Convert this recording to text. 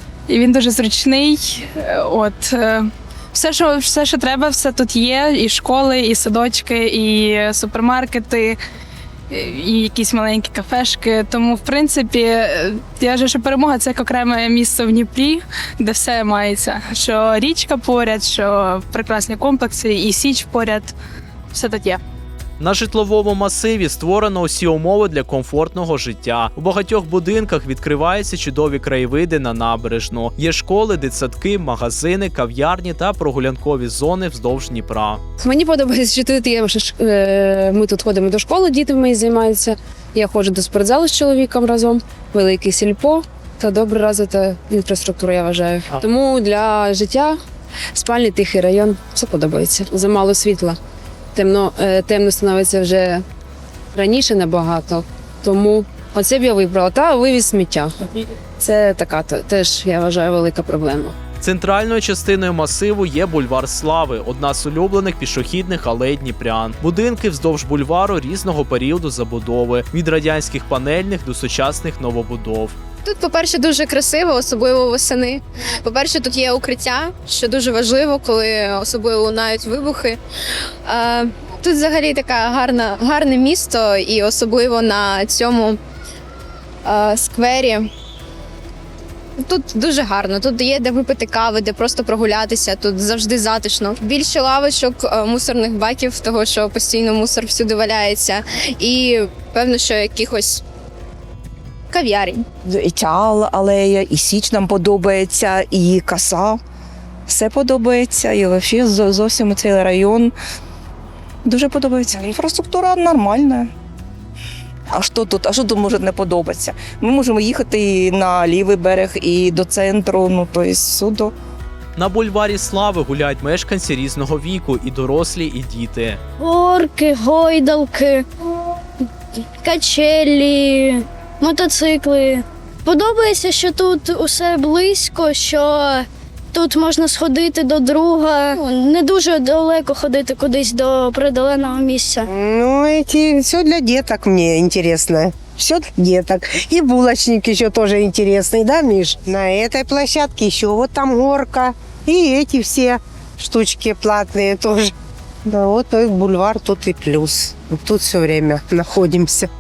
і він дуже зручний. Е, От е, все, що все, що треба, все тут є: і школи, і садочки, і супермаркети, і- і якісь маленькі кафешки. Тому, в принципі, е, я вважаю, що перемога це як окреме місце в Дніпрі, де все мається. Що річка поряд, що прекрасні комплекси, і січ поряд. Все тут є. На житловому масиві створено усі умови для комфортного життя. У багатьох будинках відкриваються чудові краєвиди на набережну. Є школи, дитсадки, магазини, кав'ярні та прогулянкові зони вздовж Дніпра. Мені подобається, що тут є. е, Ми тут ходимо до школи, діти мої займаються. Я ходжу до спортзалу з чоловіком разом, великий сільпо та добре розвита інфраструктура, я вважаю. А. Тому для життя спальний тихий район все подобається. Замало світла. Темно, е, темно становиться вже раніше набагато. Тому оце б я вибрала. Та вивіз сміття. Це така теж, я вважаю, велика проблема. Центральною частиною масиву є бульвар Слави, одна з улюблених пішохідних алей Дніпрян. Будинки вздовж бульвару різного періоду забудови від радянських панельних до сучасних новобудов. Тут, по-перше, дуже красиво, особливо восени. По-перше, тут є укриття, що дуже важливо, коли особливо лунають вибухи. Тут взагалі таке гарна, гарне місто, і особливо на цьому сквері. Тут дуже гарно. Тут є де випити кави, де просто прогулятися. Тут завжди затишно. Більше лавочок, е, мусорних баків, того що постійно мусор всюди валяється. І певно, що якихось кав'ярень. І ця алея, і Січ нам подобається, і коса. Все подобається. І взагалі зовсім цей район дуже подобається. Інфраструктура нормальна. А що тут? А що тут може не подобатися? Ми можемо їхати і на лівий берег, і до центру, ну тобто всюди. На бульварі Слави гуляють мешканці різного віку, і дорослі, і діти. Горки, гойдалки, качелі, мотоцикли. Подобається, що тут усе близько, що тут можна сходити до друга. Ну, не дуже далеко ходити кудись до придоленого місця. Ну, эти все для діток мені інтересне. Все для деток. И булочник еще тоже интересный, да, Миш? На этой площадці еще вот там горка. і ці всі штучки платні теж. Да, вот и бульвар тут і плюс. Тут все время знаходимося.